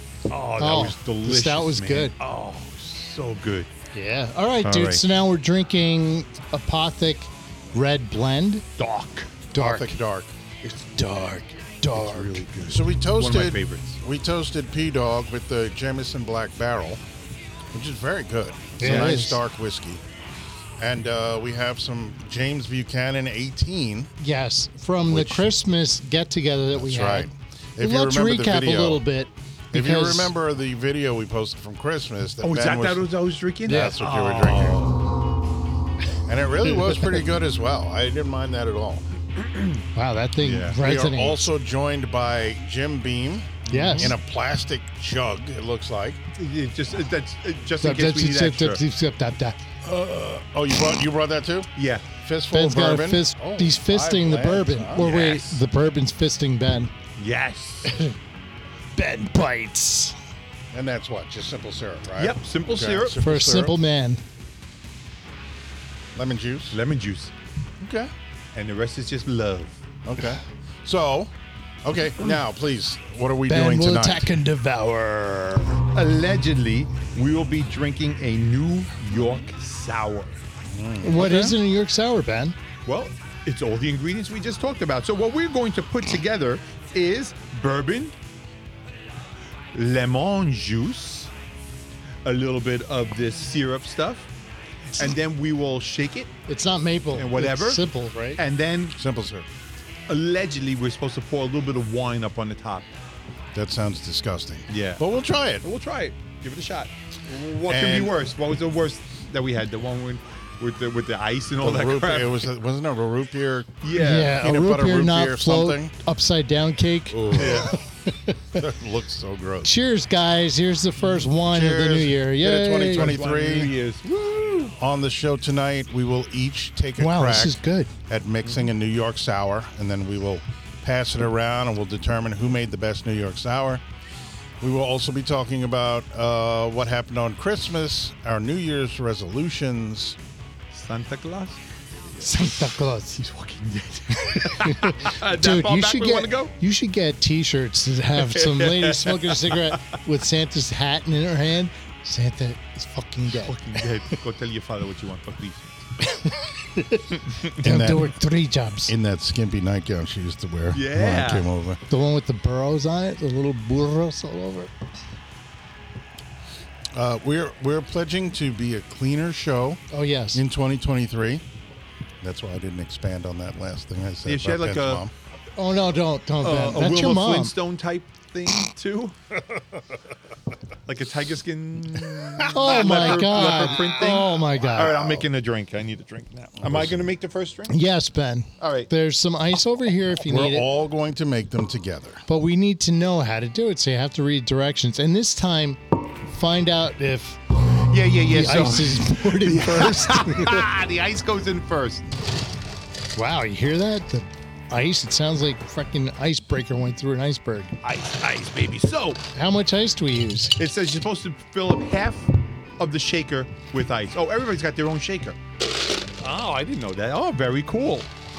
Oh, that Oh, was the delicious. stout was man. good. Oh, so good. Yeah. All right, All dude. right. So now we're drinking Apothic Red Blend. Dark. Dark. Thick dark. It's dark, dark. really good. So we toasted. One of my favorites. We toasted P Dog with the Jameson Black Barrel, which is very good. It's Yeah, a it nice is. dark whiskey, and uh, we have some James Buchanan 18. Yes, from Which- the Christmas get together that we That's had. right. If you Let's remember the recap video. a little bit. If you because- remember the video we posted from Christmas, that Oh, is Ben was, that that was Oh. I was drinking? that's what you were drinking, Oh. and it really was pretty good as well. I didn't mind that at all. wow, that thing We are resonates. also joined by Jim Beam yes, in a plastic jug. It looks like. It just it- that's it- just in Dup, case dup, we need dup, dup, extra. dup, dup, dup, dup. Oh, you brought you brought that too? Yeah. Fistful Ben's of got bourbon. a fist. Oh, he's fisting the five lanes, bourbon. huh? Or Yes. wait, the bourbon's fisting Ben. Yes. Ben bites And that's what? Just simple syrup, right? Yep, simple syrup. for a simple man. lemon juice. Lemon juice, Okay. and the rest is just love. Okay. So, okay, now please, what are we Ben doing will tonight? attack and devour. Allegedly, we will be drinking a New York sour. What is a New York sour, Ben? Well, it's all the ingredients we just talked about. So what we're going to put together is bourbon, lemon juice, a little bit of this syrup stuff, and then we will shake it It's not maple. and whatever. It's simple, right? And then Simple syrup. allegedly we're supposed to pour a little bit of wine up on the top. That sounds disgusting. Yeah. But we'll try it. But we'll try it. Give it a shot. What can And- be worse? What was the worst that we had? The one with with the with the ice and all The that root crap. beer- it was wasn't it a root beer? yeah. yeah, a peanut root butter beer root not beer or float something. upside down cake. Ooh. that looks so gross. Cheers, guys. Here's the first wine of the Cheers. new year. Get it, Yay. 2020. One of New 23. Year's. On the show tonight, we will each take a Wow, crack this is good. at mixing a New York sour, and then we will pass it around and we'll determine who made the best New York sour. We will also be talking about uh, what happened on Christmas, our New Year's resolutions. Santa Claus. Santa Claus. He's walking dead. That Dude, far you Uh, back should we get wanna go? you should get T-shirts that have some lady smoking a cigarette with Santa's hat in her hand. Santa is fucking dead. Walking dead. Go tell your father what you want, but please. They'll that- do it three jobs. in that skimpy nightgown she used to wear when I Yeah. came over. the one with the burros on it, the little burros all over. it. Uh, we're we're pledging to be a cleaner show Oh yes, in 2023. That's why I didn't expand on that last thing I said. Yeah, she had about like Ben's a- mom. Oh no, don't, don't. Uh, Ben. a That's your Wilma mom. Flintstone type thing too. like a tiger skin. Oh my leopard- god. leopard print thing. Oh my All right, god. I'm making a drink. I need a drink now. Am I going to make the first drink? Yes, Ben. All right. There's some ice over here if you need We're it. all going to make them together. but we need to know how to do it, so you have to read directions. And this time, find out if Yeah, yeah, yeah. the ice is poured in first. the ice goes in first. wow, you hear that? The ice. It sounds like freaking icebreaker went through an iceberg. Ice, ice, baby. So How much ice do we use? it says you're supposed to fill up half of the shaker with ice. Oh, everybody's got their own shaker. Oh, I didn't know that. Oh, very cool.